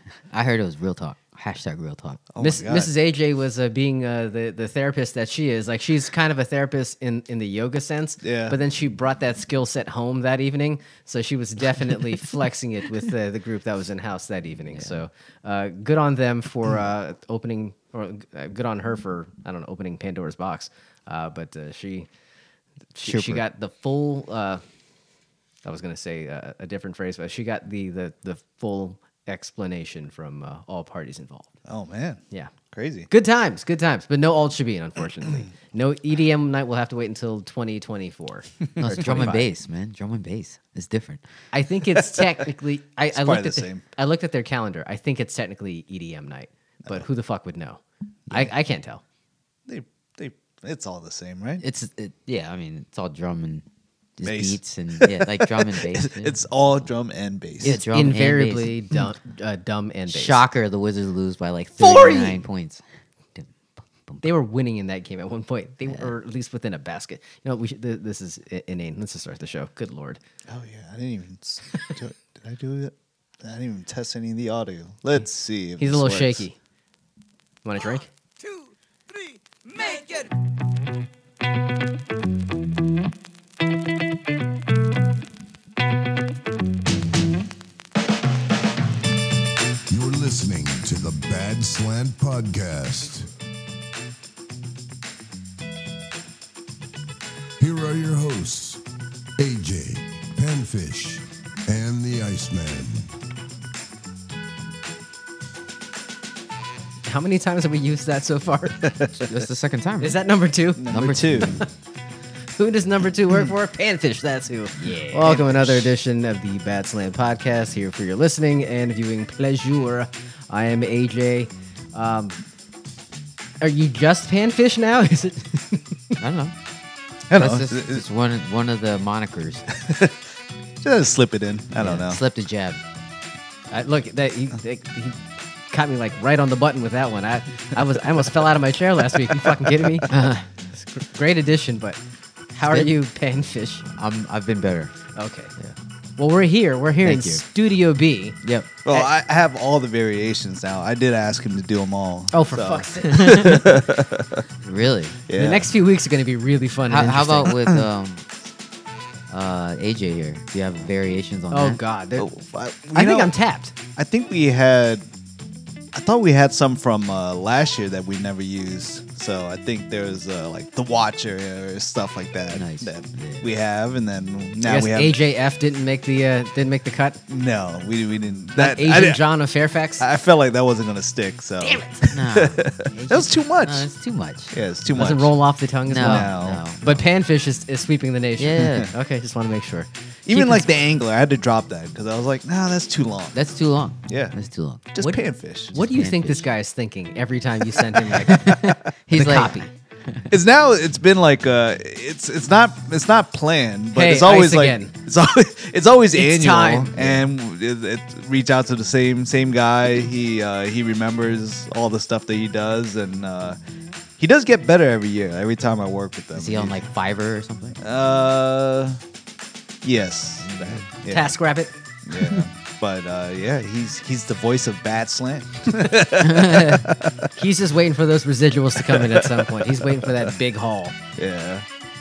I heard it was real talk. Hashtag real talk. Oh my Miss, God. Mrs. AJ was uh, being uh, the the therapist that she is. Like she's kind of a therapist in in the yoga sense. Yeah. But then she brought that skill set home that evening, so she was definitely flexing it with uh, the group that was in house that evening. So uh, good on them Mm. for uh, opening, or uh, good on her for I don't know opening Pandora's box. Uh, but uh, she, she she Super. got the full. Uh, I was gonna say uh, a different phrase, but she got the the the full explanation from uh, all parties involved. Oh man, Yeah. crazy. Good times, good times, but no alt Shabin, unfortunately. no EDM night. We'll have to wait until 2024. No, or it's drum and 25. bass, man. Drum and bass is different. I think it's technically. I, I probably looked the at the- same. I looked at their calendar. I think it's technically EDM night, but who the fuck would know? I, I can't tell. They they it's all the same, right? It's it, yeah. I mean, it's all drum and just Bass. beats and yeah, like drum and bass. It's, yeah. it's all drum and bass. Yeah, drum and bass. Invariably dumb, uh, dumb and bass. Shocker, the Wizards lose by like 40. 39 points. Dum, bum, bum, They were winning in that game at one point. They were at least within a basket. You know, we should, th- this is i- inane. Let's just start the show. Good lord. Oh yeah, I didn't even. s- do, did I do that? I didn't even test any of the audio. Let's see. if He's a this little works. shaky. Want a drink? two, three, make it. You're listening to the Bad Slant Podcast. Here are your hosts, AJ, Panfish, and the Iceman. How many times have we used that so far? That's the second time. Is that number two? Number two. Who does number two work for? Panfish, that's who. Yeah. Welcome to another edition of the Bad Slant Podcast here for your listening and viewing pleasure. I am AJ. Um, are you just Panfish now? Is it? I don't know. I don't That's know. just, it's one one of the monikers. Just slip it in. I don't know. Slept a jab. I, look, that he, that- he caught me like right on the button with that one. I, I was I almost fell out of my chair last week. You fucking kidding me? Uh-huh. It's gr- great addition, but how are Spit. you, Panfish? I'm I've been better. Okay. Well, we're here. We're here Thank in you. Studio B. Yep. Well, I, I have all the variations now. I did ask him to do them all. Oh, for so, fuck's sake. Really. Yeah. The next few weeks are going to be really fun. How, and how interesting. about with um uh AJ here? Do you have variations on Oh that? God, they're- Oh, I, I you think know, I'm tapped. I think we had. I thought we had some from uh, last year that we never used. So I think there's uh, like the Watcher or stuff like that Nice. that Yeah. we have, and then now I guess we have. AJF didn't make the uh, didn't make the cut. No, we, we didn't. That I, Asian didn't- John of Fairfax. I felt like that wasn't gonna stick. So Damn it, Nah. that was too much. No, it's too much. yeah, it's too much. Uh, doesn't roll off the tongue as No, well. No. no. But Panfish is, is sweeping the nation. Yeah. okay, just want to make sure. Even Keep like the angler, I had to drop that because I was like, nah, that's too long. That's too long. Yeah. That's too long. Just what- panfish. What do you think Panfish. this guy is thinking every time you send him like He's the like copy? It's now. It's been like uh, it's it's not it's not planned, but Hey, it's always ice like again. it's always it's always It's annual, time. and it, it reach out to the same same guy. He uh, he remembers all the stuff that he does, and uh, he does get better every year. Every time I work with them, Is he on like Fiverr or something? Uh, yes, that, yeah, Task Rabbit. yeah. But uh, yeah, he's he's the voice of Bad Slant. He's just waiting for those residuals to come in at some point. He's waiting for that big haul. Yeah.